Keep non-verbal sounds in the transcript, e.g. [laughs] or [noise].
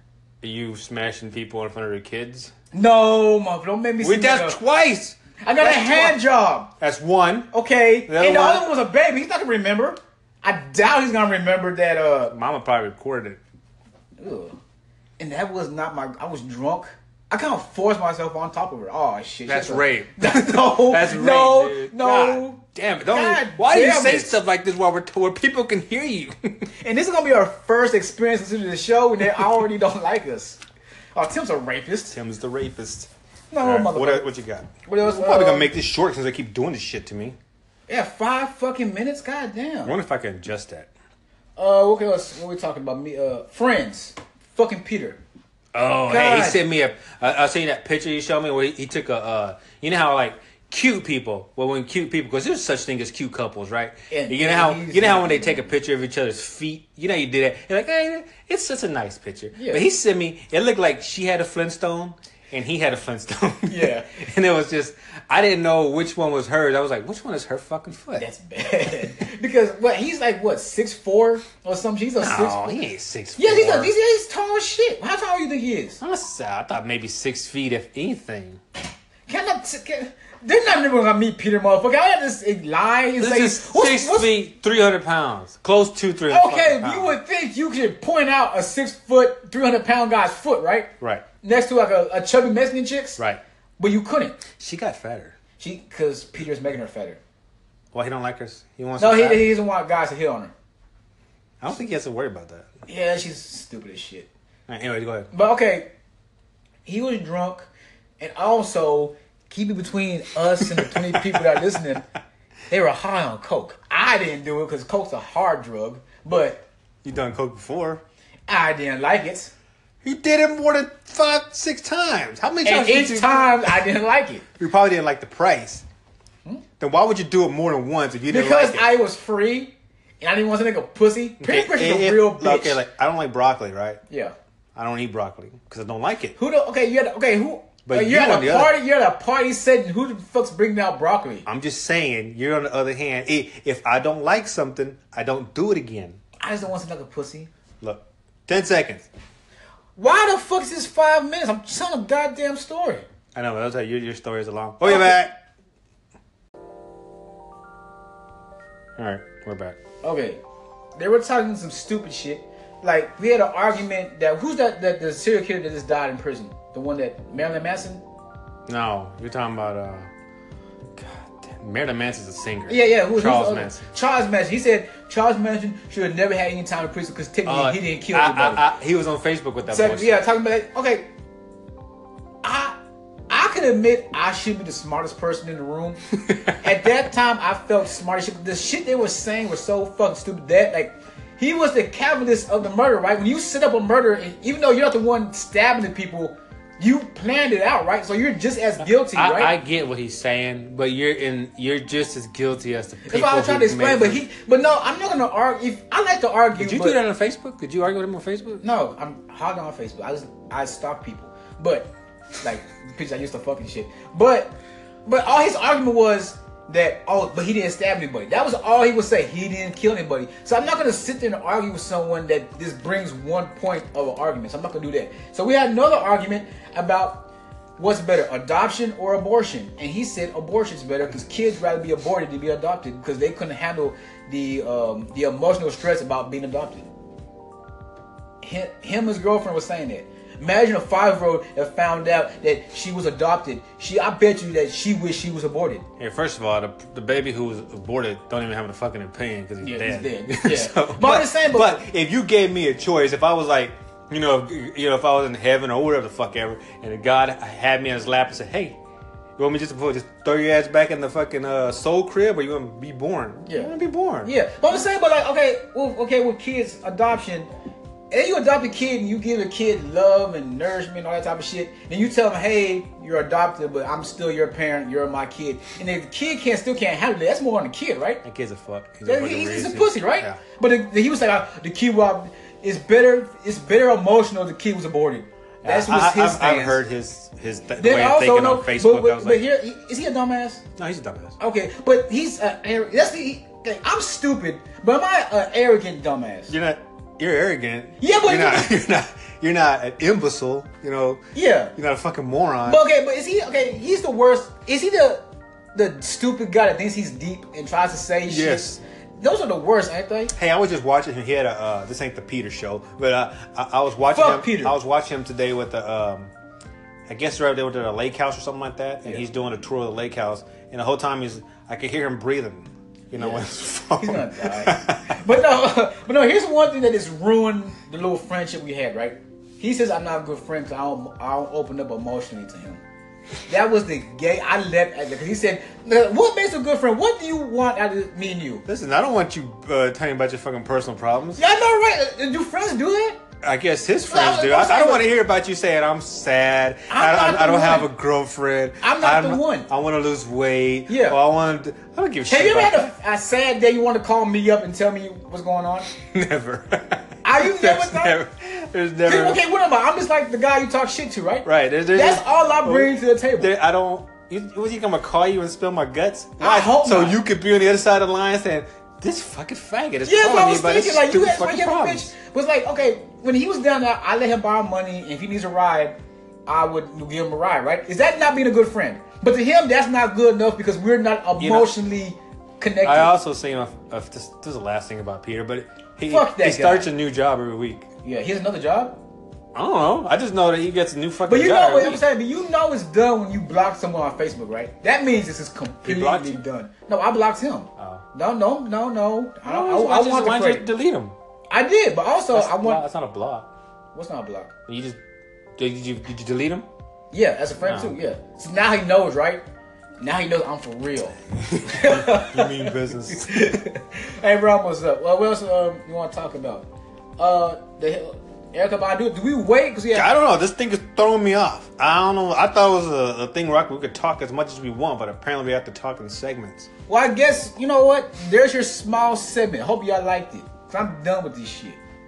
Are you smashing people in front of your kids? No, mom, don't make me. We seem like that's a- twice. I got a that's hand job. That's one. Oh, Okay, other and the one- other one was a baby. He's not gonna remember. I doubt he's gonna remember that. Uh, Mama probably recorded it. Ugh. And that was not my. I was drunk. I kind of forced myself on top of her. Oh shit! That's shut up. rape. [laughs] no, That's no, rape, dude. no. God damn it! Don't. God why do you damn say it. stuff like this while we're where people can hear you? [laughs] And this is gonna be our first experience listening to the show, and they already [laughs] don't like us. Oh, Tim's a rapist. Tim's the rapist. No, All right, Oh, motherfucker. what, el- what you got? What else? I'm probably Uh, gonna make this short since they keep doing this shit to me. Yeah, five fucking minutes. God damn. I wonder if I can adjust that. Uh, what else? What we talking about? Me, uh, friends. Fucking Peter. Oh, hey, he God. sent me a. I, I seen that picture you showed me where he, he took a. Uh, you know how like cute people. Well, when cute people, because there's such thing as cute couples, right? And you know how he's you know how not when they take a picture of each other's feet. You know how you do that. You're like, hey, it's such a nice picture. Yeah. But he sent me. It looked like she had a Flintstone and he had a Flintstone. [laughs] Yeah. and it was just I didn't know which one was hers. I was like, which one is her fucking foot? That's bad. [laughs] because what? He's like what six four or something. He's a oh, six. he ain't six. Yeah, he's, a, four. he's, he's tall as shit. How tall do you think he is? I'm sorry, I thought maybe six feet if anything. Can I, can, they're not never gonna meet Peter, motherfucker. I have to uh, lie and This say, is what's- six what's- feet, three hundred pounds, close to three hundred. Okay, you would think you could point out a six foot, three hundred pound guy's foot, right? Right. Next to like a, a chubby Mexican chick's, Right. But you couldn't, She got fatter. she, because Peter's making her fatter. Well, he don't like her. He wants. No, her he, fat. he doesn't want guys to hit on her. I don't think he has to worry about that. Yeah, she's stupid as shit. All right, anyway, go ahead. But okay, he was drunk, and also keep it between us and the twenty [laughs] people that are listening. They were high on coke. I didn't do it because coke's a hard drug, but You done coke before? I didn't like it. You did it more than five, six times. How many And times? did each you, time I didn't like it you probably didn't like the price. Then why would you do it more than once if you didn't because like it? I was free and I didn't want to make a pussy. Peter Chris is If- a real bitch. eh, Okay, like I don't like broccoli, right? yeah. I don't eat broccoli because I don't like it. Who the okay? You had okay who? But But you you had on the a other- party. You had a party setting. Who the fuck's bringing out broccoli? I'm just saying. You're on the other hand. i- If I don't like something, I don't do it again. I just don't want to like a pussy. Look, ten seconds. Why the fuck is this five minutes? I'm telling a goddamn story. I know. but That's how your your story is long. Oh, you Okay. back. All right, we're back. Okay, they were talking some stupid shit. Like we had an argument that who's that that the serial killer that just died in prison? The one that Marilyn Manson? No, you're talking about uh, God damn, Marilyn Manson's a singer. Yeah, yeah. Who, who's the Charles other- Manson. Charles Manson. He said Charles Manson should have never had any time in prison because technically Uh, he didn't kill I- anybody. I- I- he was on Facebook with that So, bullshit. yeah, talking about okay. I I can admit I should be the smartest person in [laughs] the room. At that time, I felt smart. as shit. The shit they were saying was so fucking stupid. That like he was the catalyst of the murder, right? When you set up a murder, and even though you're not the one stabbing the people, you planned it out, right? So you're just as guilty, I, I right? get what he's saying, but you're in. You're just as guilty as the people. That's what I was trying to who explain. made But it. he, but no, I'm not gonna argue. If I like to argue, Did you but, do that on Facebook? Did you argue with him on Facebook? No, I'm hard on Facebook. I just I stalk people, but like the pictures I used to fucking shit. But but all his argument was that oh, but he didn't stab anybody. That was all he would say. He didn't kill anybody. So I'm not gonna sit there and argue with someone that this brings one point of an argument. So I'm not gonna do that. So we had another argument about what's better, adoption or abortion? And he said abortion's better because kids rather be aborted than be adopted because they couldn't handle the um, the emotional stress about being adopted him, him his girlfriend was saying that. Imagine a five year old that found out that she was adopted. She, I bet you that she wished she was aborted. Hey, first of all, the, the baby who was aborted don't even have a fucking opinion because he's Yeah, dead. [laughs] he's dead. Yeah. So- But I'm just saying, but- if you gave me a choice, if I was like, you know, if, you know, if I was in heaven or whatever the fuck ever, and God had me on His lap and said, "Hey, you want me just to put, just throw your ass back in the fucking uh, soul crib, or you want to be born? Yeah. you want to be born. Yeah, but I'm saying, but like, okay, well, okay, with kids adoption, and you adopt a kid and you give a kid love and nourishment, all that type of shit, and you tell them, hey, you're adopted, but I'm still your parent, you're my kid, and if the kid can't still can't handle it, that's more on the kid, right? that kid's a fuck. He's, Yeah, fucking he's, he's a racist. pussy, right? Yeah. But the, the- he was like, uh, the kid was it's better. It's better emotional. The kid was aborted. That's I, what his have stance. heard his his th- Then way of also, thinking no, on Facebook. but, but, I was but like, here, is he a dumbass? no, he's a dumbass. Okay, but he's uh, arro- that's the. he- okay, I'm stupid, but am I an arrogant dumbass? You're not. You're arrogant. Yeah, but- you're [laughs] not. You're not. You're not an imbecile. You know. Yeah. You're not a fucking moron. But okay, but is he okay? He's the worst. Is he the the stupid guy that thinks he's deep and tries to say shit? Yes. Those are the worst, ain't they? hey, I was just watching him. He had a. Uh, this ain't the Peter show, but uh, I, I was watching Fuck him. Peter. I was watching him today with the. Um, I guess they're over there with the lake house or something like that, and Yeah. he's doing a tour of the lake house, and the whole time he's, I could hear him breathing. You know, on [laughs] his phone. He's gonna die. [laughs] but no, [laughs] but no. Here's one thing that has ruined the little friendship we had. Right? He says I'm not a good friend because I don't, I don't open up emotionally to him. That was the gay. I left at because he said, "What makes a good friend? What do you want out of me and you?" Listen, I don't want you uh, telling me about your fucking personal problems. Y'all know right? Uh, Do friends do that? I guess his Well, I friends was do. gonna I, say, I don't but- want to hear about you saying I'm sad. I'm I, I- not I the don't have a one. girlfriend. I'm not the one." I want to lose weight. Yeah. Or I want. to I don't give a shit. Have you ever about [laughs] had a, a sad day? You want to call me up and tell me what's going on? that. never. [laughs] Are you never there's done? never. There's Dude, never. okay, what am I? I'm just like the guy you talk shit to, right? Right. There, there's That's just- all I bring to the table. There, I don't. You, what you gonna call you and spill my guts? I hope so not. you could be on the other side of the line saying this fucking faggot is Yeah, that's what I calling me was about this thinking. Like, you stupid asked my fucking young problem. bitch was like, okay, when he was down there, I let him borrow money. And if he needs a ride, I would give him a ride, right? Is that not being a good friend? But to him, that's not good enough because we're not know, emotionally connected. I also seen a, a, this, this is the last thing about Peter, but he Fuck that he starts guy. a new job every week. yeah, he has another job. I don't know. I just know that he gets a new fucking But you job. know what every I'm saying? But you know it's done when you block someone on Facebook, right? That means this is blocked completely you? done. No, I blocked him. Oh. No, no, no, no. I, I, I, I, just, want why the don't you credit. delete him? I did, but also I Well, want. that's not a block. What's not a block? You just did you did you delete him? Yeah, as a friend No. too. Yeah. So now he knows, right? Now he knows I'm for real. [laughs] You mean [laughs] business? [laughs] hey, bro, what's up? Well, what else um, you want to talk about? Uh, the Erica Badu. Do we wait? Cause we have, I don't know. This thing is throwing me off. I don't know. I thought it was a, a thing where we could talk as much as we want, but apparently we have to talk in segments. well, I guess you know what. There's your small segment. Hope y'all liked it. Cause I'm done with this shit.